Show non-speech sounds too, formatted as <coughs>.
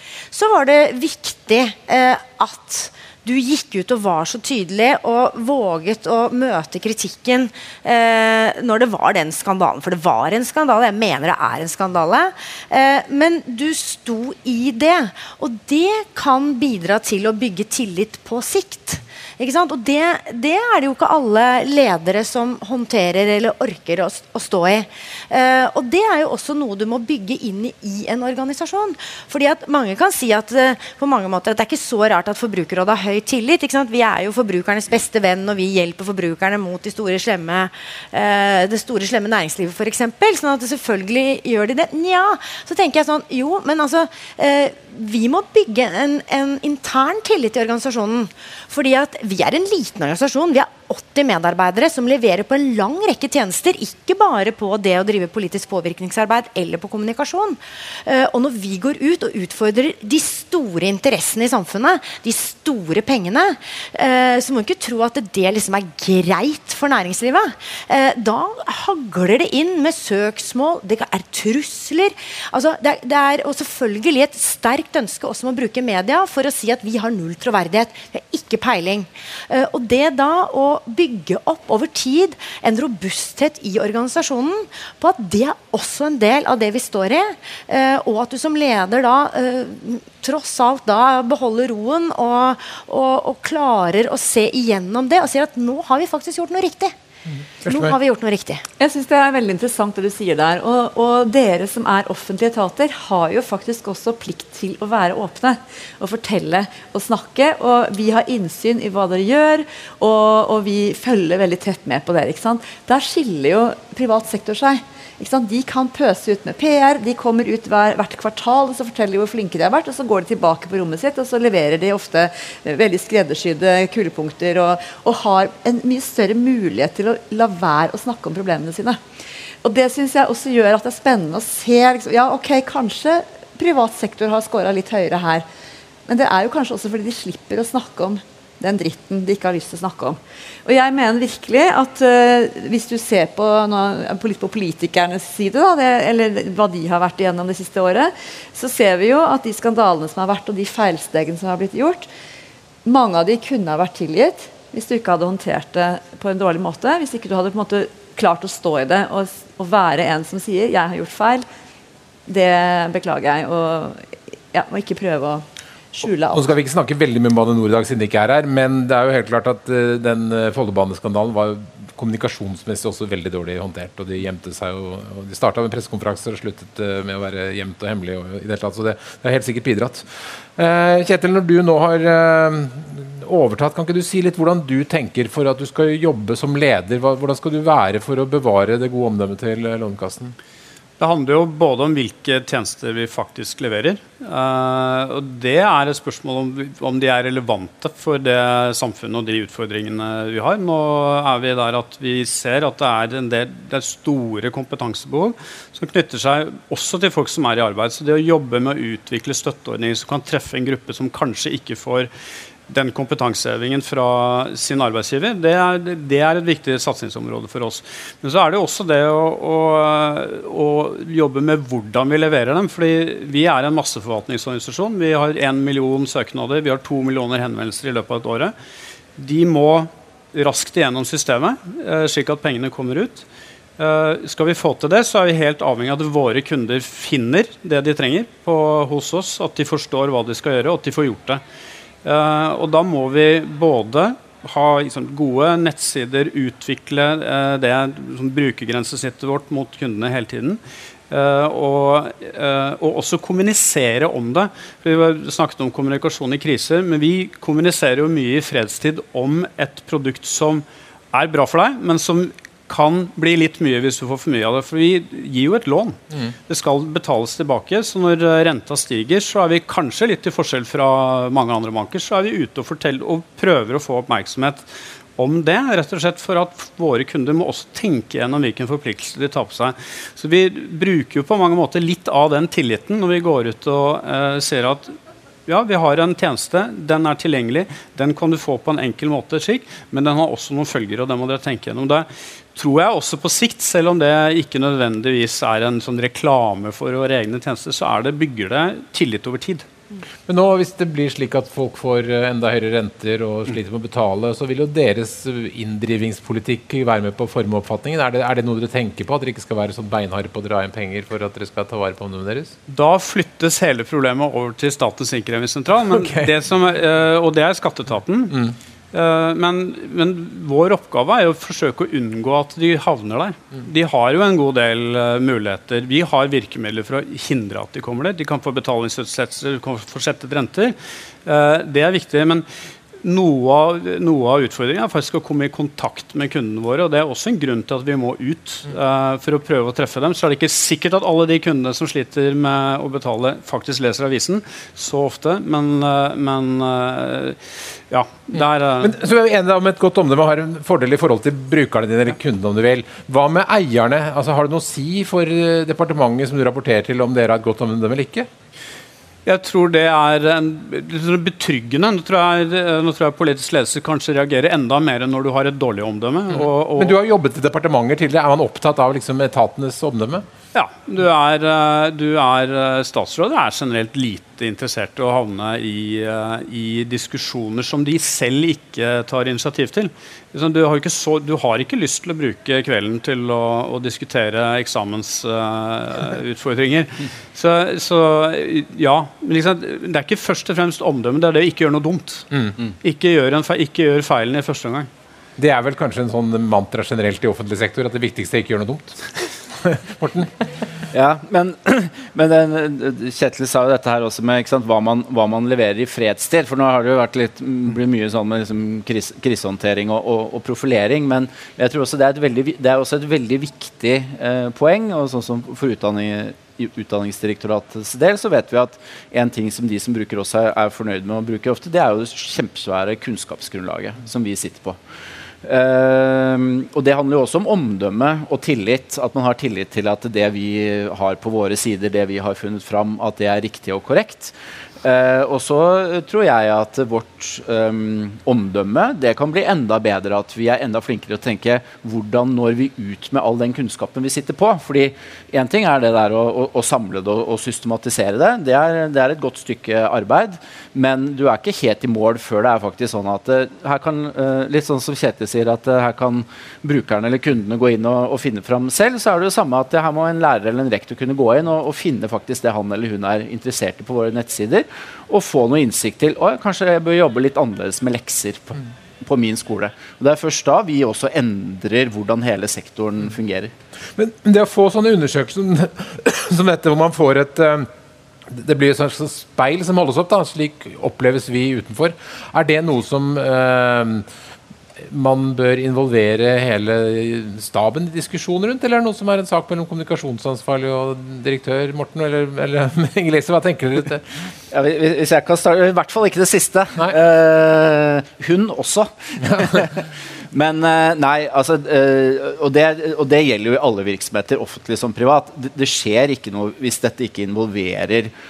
så var det viktig eh, at du gikk ut og var så tydelig og våget å møte kritikken eh, når det var den skandalen. For det var en skandale. Jeg mener det er en skandale. Eh, men du sto i det. Og det kan bidra til å bygge tillit på sikt. Og det, det, er det jo ikke alle ledere som håndterer eller orker å, å stå i. Uh, og det er jo også noe du må bygge inn i, i en organisasjon. Fordi at Mange kan si at uh, på mange måter at det er ikke så rart at Forbrukerrådet har høy tillit. Vi er jo forbrukernes beste venn, og vi hjelper forbrukerne mot de store slemme, uh, det store slemme næringslivet f.eks. Sånn at selvfølgelig gjør de det. Nja, så tenker jeg sånn Jo, men altså vi må bygge en, en, intern tillit i organisasjonen. Fordi at vi er en liten organisasjon. Vi er 80 medarbeidere som leverer på en lang rekke tjenester. Ikke bare på det å drive politisk påvirkningsarbeid eller på kommunikasjon. Uh, og når vi går ut og utfordrer de store interessene i samfunnet, de store pengene, uh, så må vi ikke tro at det liksom er greit for næringslivet. Uh, da hagler det inn med søksmål, det er trusler. Altså, det, er, det er og selvfølgelig et sterkt ønske også om å bruke media for å si at vi har null troverdighet. Vi har ikke peiling. Og det da å bygge opp over tid en robusthet i organisasjonen på at det er også en del av det vi står i. Uh, og at du som leder da uh, tross alt da beholder roen og, og, og, klarer å se igjennom det og sier at nå har vi faktisk gjort noe riktig. Nå har vi gjort noe riktig. Jeg synes Det er veldig interessant det du sier der. Og, og, dere som er offentlige etater, har jo faktisk også plikt til å være åpne. Og fortelle og snakke. Og vi har innsyn i hva dere gjør, og, og vi følger veldig tett med på dere. ikke sant? Der skiller jo privat sektor seg. De kan pøse ut med PR. De kommer ut hver, hvert kvartal og så forteller de hvor flinke de har vært. og Så går de tilbake på rommet sitt og så leverer de ofte veldig skreddersydde kulepunkter og, og, har en mye større mulighet til å la være å snakke om problemene sine. Og Det syns jeg også gjør at det er spennende å se liksom, Ja, ok, kanskje privat sektor har scora litt høyere her. Men det er jo kanskje også fordi de slipper å snakke om den dritten de ikke har lyst til å snakke om. Og jeg mener virkelig at uh, hvis du ser på, noe, på politikernes side, da, det, eller hva de har vært igjennom det siste året, så ser vi jo at de skandalene som har vært, og de feilstegene som har blitt gjort, mange av de kunne ha vært tilgitt hvis du ikke hadde håndtert det på en dårlig måte. Hvis ikke du hadde på en måte klart å stå i det og, og være en som sier 'jeg har gjort feil', det beklager jeg. Og, ja, og ikke prøve å skjule alt. Nå skal vi ikke snakke veldig mye om Bane NOR i dag, siden de ikke er her, men det er jo helt klart at uh, den uh, Follobaneskandalen var kommunikasjonsmessig også veldig dårlig håndtert. og De gjemte seg jo, og de starta med pressekonferanser og sluttet uh, med å være gjemt og hemmelig. Og, i det, tatt, så det, det har helt sikkert bidratt. Kjetil, når du nå har overtatt, kan ikke du si litt hvordan du tenker for at du skal jobbe som leder? Hvordan skal du være for å bevare det gode omdømmet til Lånekassen? Det handler jo både om hvilke tjenester vi faktisk leverer. Uh, og det er et spørsmål om, om, de er relevante for det samfunnet og de utfordringene vi har. Nå er vi der at vi ser at det er en del det er store kompetansebehov som knytter seg også til folk som er i arbeid. Så det å jobbe med å utvikle støtteordninger som kan treffe en gruppe som kanskje ikke får den kompetansehevingen fra sin arbeidsgiver, det er, det er, et viktig satsingsområde for oss. Men så er det også det å, å, å, jobbe med hvordan vi leverer dem. fordi vi er en masseforvaltningsorganisasjon. Vi har én million søknader, vi har to millioner henvendelser i løpet av et år. De må raskt igjennom systemet, eh, slik at pengene kommer ut. Uh, skal vi få til det, så er vi helt avhengig av at våre kunder finner det de trenger på, hos oss. At de forstår hva de skal gjøre, og at de får gjort det. Uh, og da må vi både ha liksom, gode nettsider, utvikle uh, det liksom, brukergrensesnittet vårt mot kundene hele tiden. Uh, og, og, også kommunisere om det. Vi snakket om kommunikasjon i kriser, men vi kommuniserer jo mye i fredstid om et produkt som er bra for deg, men som kan bli litt mye hvis du får for mye av det. For vi gir jo et lån. Mm. Det skal betales tilbake. Så når eh, renta stiger, så er vi kanskje litt til forskjell fra mange andre banker, så er vi ute og, forteller, og prøver å få oppmerksomhet om det. Rett og slett for at våre kunder må også tenke gjennom hvilken forpliktelse de tar på seg. Så vi bruker jo på mange måter litt av den tilliten når vi går ut og uh, ser at ja, vi har en tjeneste, den er tilgjengelig, den kan du få på en enkel måte, slik, men den har også noen følger, og det må dere tenke gjennom. Det tror jeg også på sikt, selv om det ikke nødvendigvis er en sånn reklame for våre egne tjenester, så det, bygger det tillit over tid. Men nå, hvis det blir slik at folk får eh, enda høyere renter og sliter med å betale, så vil jo deres eh, inndrivingspolitikk være med på å forme oppfatningen. Er det, er det noe dere tenker på? At dere ikke skal være sånn beinharde på å dra inn penger for at dere skal ta vare på ungdommen deres? Da flyttes hele problemet over til Statens innkrevingssentral, Okay. Ok. det er- eh, og det er skatteetaten. Eh, Men, men vår oppgave er å forsøke å unngå at de havner der. De har jo en god del uh, muligheter. Vi har virkemidler for å hindre at de kommer der. De kan få betalingsutsettelser, de kan få sette renter. Uh, Det er viktig. men noe av, noe av utfordringen er faktisk å komme i kontakt med kundene våre. og Det er også en grunn til at vi må ut uh, for å prøve å treffe dem. Så er det ikke sikkert at alle de kundene som sliter med å betale, faktisk leser avisen så ofte. Men, uh, men uh, ja. Der, Men, så er vi enige om et godt omdømme har en fordel i forhold til brukerne dine, eller kundene om du vil. Hva med eierne? Altså, har det noe å si for departementet som du rapporterer til om dere har et godt omdømme eller ikke? Jeg tror det er en, betryggende. Nå tror, jeg, nå tror jeg politisk ledelse kanskje reagerer enda mer enn når du har et dårlig omdømme. Og, og, Men du har jobbet i departementer tidligere. Er man opptatt av liksom, etatenes omdømme? Ja. Du er, eh, du er eh, statsråd og er generelt lite interessert i å havne i, eh, i diskusjoner som de selv ikke tar initiativ til. Du har, ikke så, du har ikke lyst til å bruke kvelden til å, å diskutere eksamensutfordringer. så, så ja. men Liksom, det er ikke først og fremst omdømme, det er det å ikke gjøre noe dumt. Ikke gjør, en ikke gjør feilen i første omgang. Det er vel kanskje en sånn mantra generelt i offentlig sektor at det viktigste er ikke å gjøre noe dumt. <laughs> Morten? Ja, men, <clears throat> men den, Kjetil sa jo dette her også med hva, man, hva man leverer i fredstid. For nå har det jo vært litt, blitt mye sånn med liksom, kris, krisehåndtering og, og, og profilering. Men jeg tror også det er et veldig, det er også et veldig viktig eh, poeng. og sånn som For utdanning, Utdanningsdirektoratets del så vet vi at en ting som de som bruker oss er, er fornøyd med å bruke ofte, det er jo det kjempesvære kunnskapsgrunnlaget som vi sitter på. Ehm, og det handler jo også om omdømme og tillit. At man har tillit til at det vi har på våre sider, det vi har funnet fram, at det er riktig og korrekt. Eh, og så tror jeg at vårt um, omdømme det kan bli enda bedre. At vi er enda flinkere til å tenke hvordan når vi ut med all den kunnskapen vi sitter på. Fordi én ting er det der å, å, å samle det og, og systematisere det. Det er, det er et godt stykke arbeid. Men du er ikke helt i mål før det er faktisk sånn at eh, her kan, eh, litt sånn som Kjetil sier, at eh, her kan brukerne eller kundene gå inn og, og finne fram selv. Så er det jo samme at her må en lærer eller en rektor kunne gå inn og, og finne faktisk det han eller hun er interessert i på våre nettsider. Og få noe innsikt til Å, kanskje jeg bør jobbe litt annerledes med lekser. på på min skole. Og Det er først da vi også endrer hvordan hele sektoren fungerer. Men det å få sånne undersøkelser som, <coughs> som dette, hvor man får et eh, Det blir et slags speil som holdes opp, da, slik oppleves vi utenfor. Er det noe som eh, man bør involvere hele staben i diskusjoner rundt, eller er det noe som er en sak mellom kommunikasjonsansvarlig og direktør, Morten? Eller, eller <laughs> Inger hva tenker dere rundt det? Ja, hvis jeg kan starte, I hvert fall ikke det siste. Eh, hun også. <laughs> Men eh, nei, altså eh, og, det, og det gjelder jo i alle virksomheter, offentlig som privat. Det, det skjer ikke noe hvis dette ikke involverer